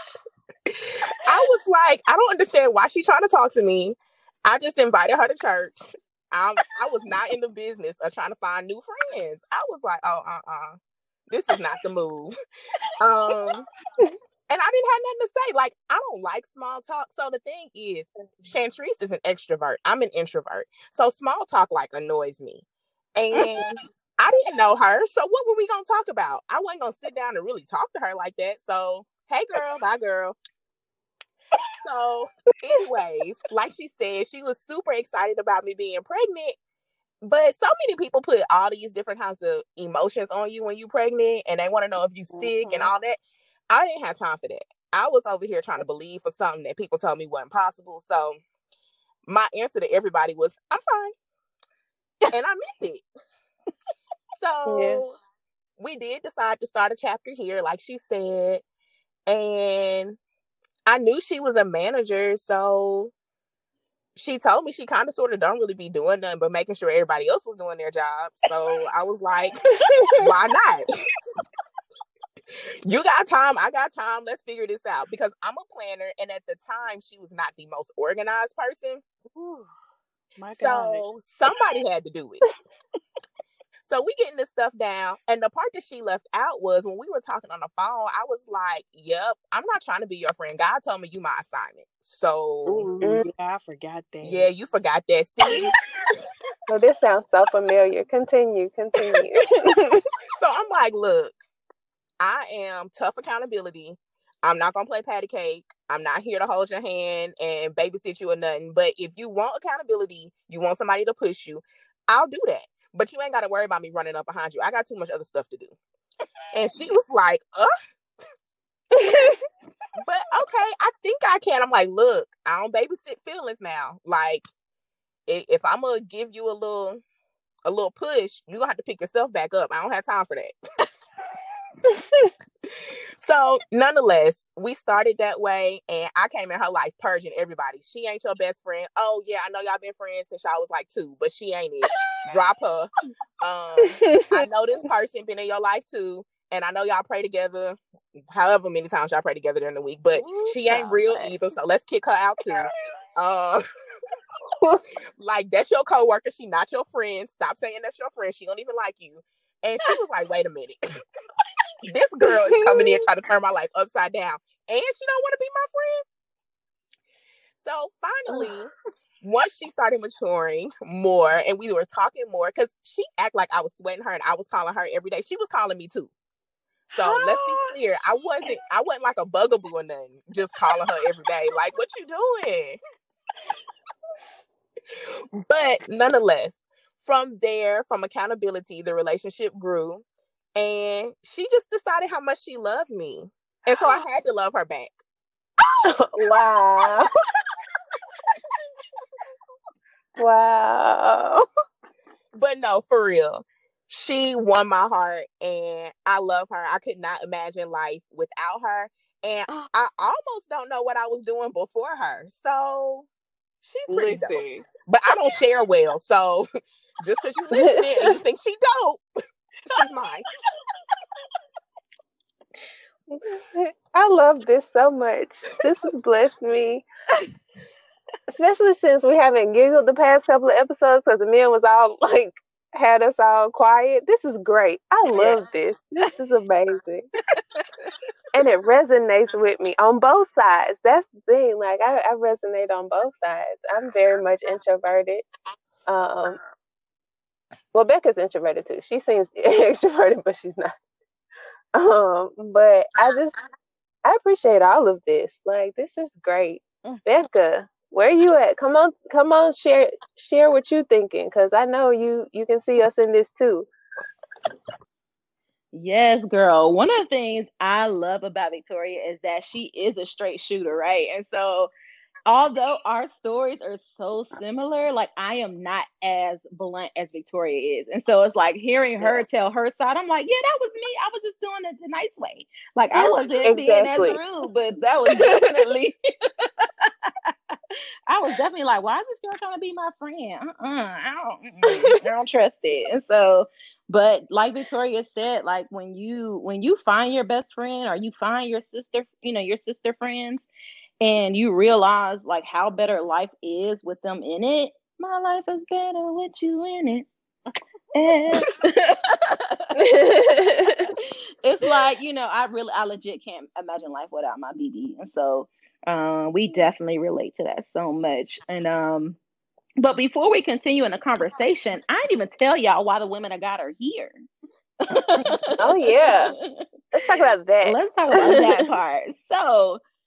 I was like, I don't understand why she trying to talk to me. I just invited her to church. I'm, I was not in the business of trying to find new friends. I was like, oh, uh, uh-uh. uh this is not the move. Um, and I didn't have nothing to say. Like, I don't like small talk. So the thing is, Chantrice is an extrovert. I'm an introvert. So small talk like annoys me. And I didn't know her. So what were we gonna talk about? I wasn't gonna sit down and really talk to her like that. So hey girl, bye girl. So, anyways, like she said, she was super excited about me being pregnant. But so many people put all these different kinds of emotions on you when you're pregnant and they want to know if you're sick mm-hmm. and all that. I didn't have time for that. I was over here trying to believe for something that people told me wasn't possible. So my answer to everybody was, I'm fine. and I meant it. so yeah. we did decide to start a chapter here, like she said. And I knew she was a manager, so she told me she kind of sort of don't really be doing nothing but making sure everybody else was doing their job. So I was like, why not? you got time, I got time. Let's figure this out because I'm a planner, and at the time, she was not the most organized person. Ooh, so somebody had to do it. So we getting this stuff down. And the part that she left out was when we were talking on the phone, I was like, Yep, I'm not trying to be your friend. God told me you my assignment. So Ooh, yeah, I forgot that. Yeah, you forgot that. See? so this sounds so familiar. Continue, continue. so I'm like, look, I am tough accountability. I'm not gonna play patty cake. I'm not here to hold your hand and babysit you or nothing. But if you want accountability, you want somebody to push you, I'll do that. But you ain't got to worry about me running up behind you. I got too much other stuff to do. And she was like, uh. but okay, I think I can. I'm like, look, I don't babysit feelings now. Like, if I'm gonna give you a little, a little push, you gonna have to pick yourself back up. I don't have time for that. so nonetheless, we started that way, and I came in her life purging everybody. She ain't your best friend. Oh yeah, I know y'all been friends since y'all was like two, but she ain't it. Drop her. Um, I know this person been in your life too, and I know y'all pray together. However many times y'all pray together during the week, but Ooh, she ain't real either. So let's kick her out too. Uh, like that's your coworker. She not your friend. Stop saying that's your friend. She don't even like you. And she was like, wait a minute. this girl is coming in trying to turn my life upside down. And she don't want to be my friend. So finally, once she started maturing more and we were talking more, because she act like I was sweating her and I was calling her every day. She was calling me too. So let's be clear. I wasn't I wasn't like a bugaboo or nothing, just calling her every day. Like, what you doing? but nonetheless, from there, from accountability, the relationship grew. And she just decided how much she loved me. And so I had to love her back. wow. wow. But no, for real. She won my heart and I love her. I could not imagine life without her. And I almost don't know what I was doing before her. So she's pretty Listen. dope. But I don't share well. So just because you listening and you think she dope, she's mine. I love this so much. This has blessed me. Especially since we haven't giggled the past couple of episodes because the men was all like had us all quiet. This is great. I love yes. this. This is amazing. And it resonates with me on both sides. That's the thing. Like I, I resonate on both sides. I'm very much introverted. Um, well, Becca's introverted too. She seems extroverted, but she's not. Um, but I just I appreciate all of this. Like this is great. Mm. Becca, where are you at? Come on, come on, share share what you're thinking, because I know you you can see us in this too. Yes, girl. One of the things I love about Victoria is that she is a straight shooter, right? And so although our stories are so similar, like I am not as blunt as Victoria is. And so it's like hearing her tell her side, I'm like, yeah, that was me. I was just doing it the nice way. Like I wasn't exactly. being as rude, but that was definitely I was definitely like, why is this girl trying to be my friend? Uh-uh, I don't, I don't trust it. And so, but like Victoria said, like when you when you find your best friend or you find your sister, you know, your sister friends, and you realize like how better life is with them in it. My life is better with you in it. it's like you know, I really, I legit can't imagine life without my BB, and so um, we definitely relate to that so much. And um, but before we continue in the conversation, I didn't even tell y'all why the women of God are here. oh yeah, let's talk about that. Let's talk about that part. So